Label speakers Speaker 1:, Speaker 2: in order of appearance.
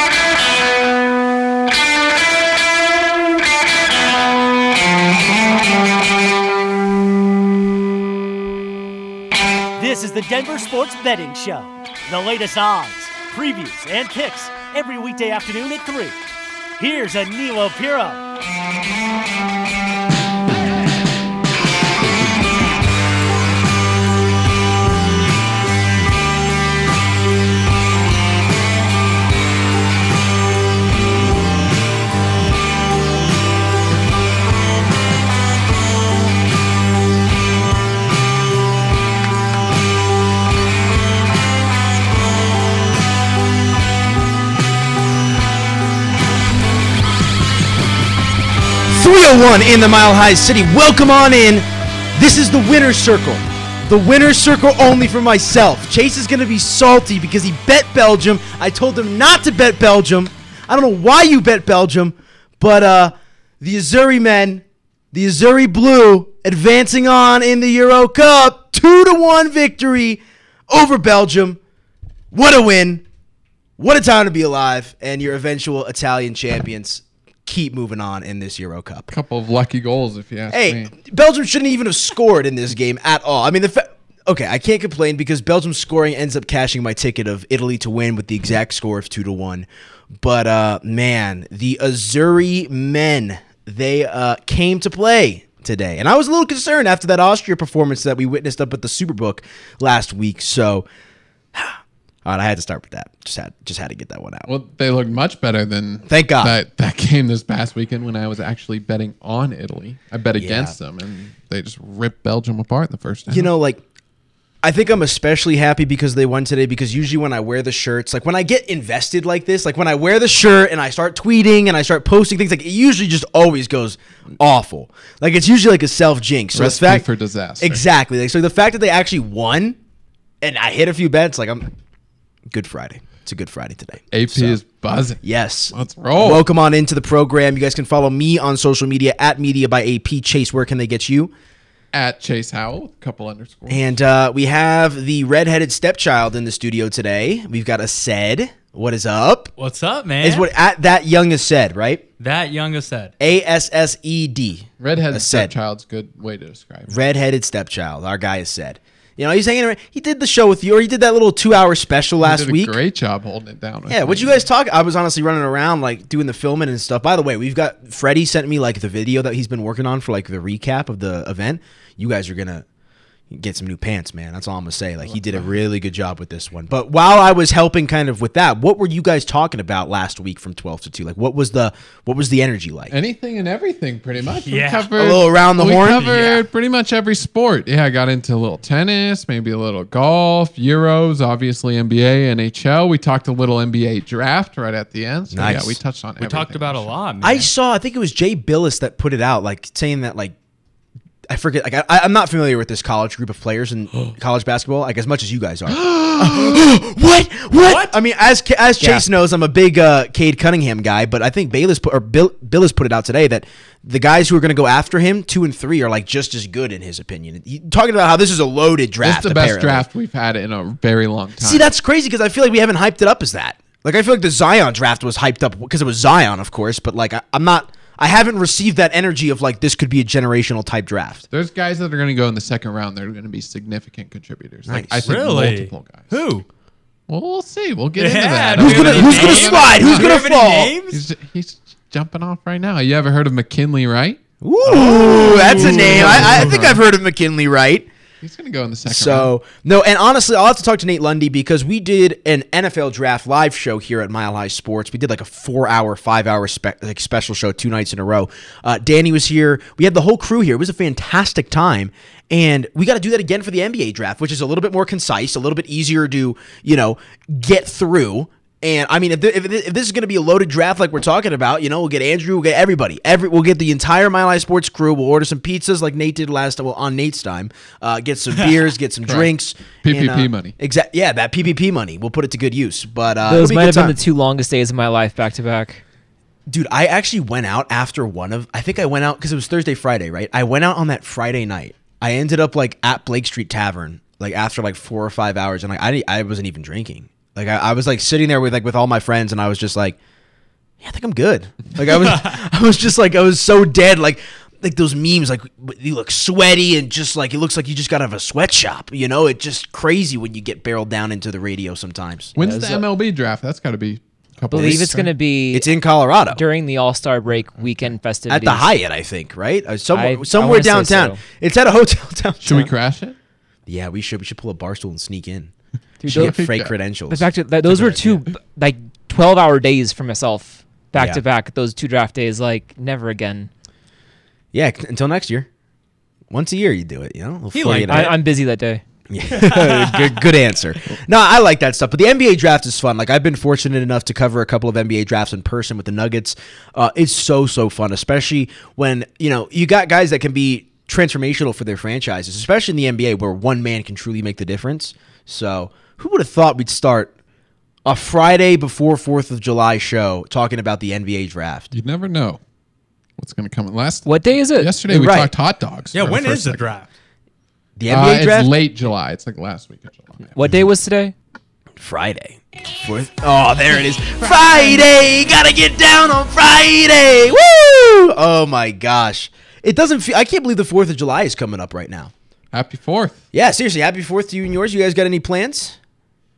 Speaker 1: This is the Denver Sports Betting Show. The latest odds, previews, and picks every weekday afternoon at 3. Here's Anilo Piro.
Speaker 2: oh one in the Mile High City. Welcome on in. This is the winner's circle. The winner's circle only for myself. Chase is going to be salty because he bet Belgium. I told him not to bet Belgium. I don't know why you bet Belgium, but uh, the Azuri men, the Azuri blue, advancing on in the Euro Cup. Two to one victory over Belgium. What a win. What a time to be alive. And your eventual Italian champions keep moving on in this Euro Cup.
Speaker 3: couple of lucky goals, if you ask
Speaker 2: Hey,
Speaker 3: me.
Speaker 2: Belgium shouldn't even have scored in this game at all. I mean, the fa- okay, I can't complain because Belgium scoring ends up cashing my ticket of Italy to win with the exact score of two to one. But uh, man, the Azuri men they uh, came to play today, and I was a little concerned after that Austria performance that we witnessed up at the Superbook last week. So. All right, I had to start with that. Just had just had to get that one out.
Speaker 3: Well, they looked much better than
Speaker 2: Thank God.
Speaker 3: that that game this past weekend when I was actually betting on Italy. I bet against them, and they just ripped Belgium apart in the first half.
Speaker 2: you know, like I think I'm especially happy because they won today because usually when I wear the shirts, like when I get invested like this, like when I wear the shirt and I start tweeting and I start posting things, like it usually just always goes awful. Like it's usually like a self jinx. So the
Speaker 3: Recipe
Speaker 2: fact
Speaker 3: for disaster.
Speaker 2: Exactly. Like so the fact that they actually won and I hit a few bets, like I'm good Friday. It's a good Friday today.
Speaker 3: AP is buzzing.
Speaker 2: Yes.
Speaker 3: Let's roll.
Speaker 2: Welcome on into the program. You guys can follow me on social media at media by AP Chase. Where can they get you?
Speaker 3: At Chase Howell, a couple underscores.
Speaker 2: And uh, we have the redheaded stepchild in the studio today. We've got a said. What is up?
Speaker 4: What's up, man?
Speaker 2: Is what at that young is said, right?
Speaker 4: that younger said.
Speaker 2: A S S E D.
Speaker 3: Redheaded
Speaker 2: said.
Speaker 3: stepchild's a good way to describe it.
Speaker 2: Redheaded stepchild. Our guy is said. You know, he's hanging around. He did the show with you, or he did that little two hour special
Speaker 3: You
Speaker 2: last
Speaker 3: did a
Speaker 2: week.
Speaker 3: great job holding it down. with
Speaker 2: Yeah,
Speaker 3: me.
Speaker 2: what you guys talk? I was honestly running around like doing the filming and stuff. By the way, we've got Freddie sent me like the video that he's been working on for like the recap of the event. You guys are gonna get some new pants, man. That's all I'm gonna say. Like he did a really good job with this one. But while I was helping, kind of with that, what were you guys talking about last week from 12 to 2? Like what was the what was the energy like?
Speaker 3: Anything and everything, pretty much.
Speaker 4: Yeah.
Speaker 3: covered,
Speaker 2: A little around the
Speaker 3: we
Speaker 2: horn?
Speaker 3: covered pretty much every sport. Yeah, I got into a little tennis, maybe a little golf, Euros, obviously NBA, NHL. We talked a little NBA draft right at the end. So
Speaker 2: Nice.
Speaker 3: yeah, we touched on.
Speaker 4: We talked about a lot, man.
Speaker 2: I saw, I think it was Jay Billis that put it out, like saying that, like, I forget, like, I, I'm not familiar with this college group of players in college basketball, like, as much as you guys are. what? what? I mean, as Ca- as Chase knows, I'm a big uh, Cade Cunningham guy, but I think Bayless put, or Bill, Billis put it out today that the guys who are going to go after him, two and three, are like just as good in his opinion. He- talking about how this is a loaded draft.
Speaker 3: It's the best
Speaker 2: apparently.
Speaker 3: draft we've had in a very long time.
Speaker 2: See, that's crazy because I feel like we haven't hyped it up as that. Like I feel like the Zion draft was hyped up because it was Zion, of course, but like I, I'm not. I haven't received that energy of like this could be a generational type draft.
Speaker 3: There's guys that are going to go in the second round. They're going to be significant contributors. Like I
Speaker 2: Nice.
Speaker 3: think
Speaker 4: really.
Speaker 3: multiple guys.
Speaker 4: Who?
Speaker 3: Well, we'll see. We'll get into
Speaker 4: Yeah,
Speaker 3: that.
Speaker 4: do we
Speaker 2: Who's
Speaker 4: have
Speaker 2: gonna
Speaker 4: any
Speaker 2: Who's gonna
Speaker 4: names?
Speaker 2: slide? Who's
Speaker 4: Do we
Speaker 2: gonna
Speaker 4: have any
Speaker 2: fall?
Speaker 4: names?
Speaker 3: He's, he's jumping off right now. You ever heard of McKinley? Right?
Speaker 2: Ooh, that's a name. I, I think I've heard of McKinley Wright.
Speaker 3: He's gonna go in the second. round.
Speaker 2: So no, and honestly, I'll have to talk to Nate Lundy because we did an NFL draft live show here at Mile High Sports. We did like a four-hour, five-hour spe- like special show two nights in a row. Uh, Danny was here. We had the whole crew here. It was a fantastic time, and we got to do that again for the NBA draft, which is a little bit more concise, a little bit easier to you know get through. And I mean, if, th- if, th- if this is going to be a loaded draft like we're talking about, you know, we'll get Andrew, we'll get everybody, every we'll get the entire My Life Sports crew. We'll order some pizzas like Nate did last well on Nate's time. Uh, get some beers, get some drinks,
Speaker 3: PPP
Speaker 2: and, uh,
Speaker 3: money.
Speaker 2: Exact, yeah, that PPP money. We'll put it to good use. But uh, it'll
Speaker 5: Those
Speaker 2: be a
Speaker 5: might
Speaker 2: good
Speaker 5: have been
Speaker 2: time.
Speaker 5: the two longest days of my life back to back.
Speaker 2: Dude, I actually went out after one of. I think I went out because it was Thursday, Friday, right? I went out on that Friday night. I ended up like at Blake Street Tavern, like after like four or five hours, and like I didn't- I wasn't even drinking. Like I, I was like sitting there with like with all my friends, and I was just like, yeah, I think I'm good. Like I was I was just like I was so dead. Like like those memes, like you look sweaty and just like it looks like you just got out of a sweatshop. You know, it's just crazy when you get barreled down into the radio sometimes.
Speaker 3: when's the MLB draft? That's got to be a couple.
Speaker 5: I believe
Speaker 3: weeks,
Speaker 5: it's going to
Speaker 3: right?
Speaker 5: be
Speaker 2: It's in Colorado.
Speaker 5: during the All Star break weekend festivities.
Speaker 2: at the Hyatt, I think, right? Uh, somewhere,
Speaker 5: I-
Speaker 2: somewhere
Speaker 5: I wanna say
Speaker 2: downtown.
Speaker 5: so.
Speaker 2: It's at a hotel downtown.
Speaker 3: Should we crash it?
Speaker 2: Yeah, we should. We should pull a bar stool and sneak in.
Speaker 5: Dude,
Speaker 2: Should
Speaker 5: those,
Speaker 2: get fake
Speaker 3: Yeah.
Speaker 2: credentials.
Speaker 5: but back to that, those were two b- like twelve hour days for myself back
Speaker 2: Yeah.
Speaker 5: to back. Those two draft days, like never again.
Speaker 2: yeah, c- until next year. Once a year, you do it. You know,
Speaker 4: He
Speaker 2: Before you
Speaker 4: liked
Speaker 2: know
Speaker 5: I,
Speaker 2: it.
Speaker 5: I'm busy that day.
Speaker 2: Uh, good, good answer. No, I like that stuff. But the NBA draft is fun. Like I've been fortunate enough to cover a couple of NBA drafts in person with the Nuggets. Uh, it's so so fun, especially when you know you got guys that can be transformational for their franchises, especially in the NBA where one man can truly make the difference. So who would have thought we'd start a Friday before Fourth of July show talking about the NBA draft?
Speaker 3: You never know what's going to come. Last
Speaker 5: What day is it?
Speaker 3: yesterday we
Speaker 2: Right.
Speaker 3: talked hot dogs.
Speaker 4: Yeah,
Speaker 3: for
Speaker 4: when
Speaker 3: first
Speaker 4: is the
Speaker 3: second.
Speaker 4: draft?
Speaker 2: The
Speaker 3: Uh,
Speaker 2: NBA draft
Speaker 3: It's late July. It's like last week of July.
Speaker 5: What day was today?
Speaker 2: Friday. Fourth. Oh, there it is. Friday. Gotta get down on Friday. Woo! Oh my gosh. It doesn't feel. I can't believe the Fourth of July is coming up right now.
Speaker 3: Happy Fourth.
Speaker 2: Yeah, seriously. Happy Fourth to you and yours. You guys got any plans?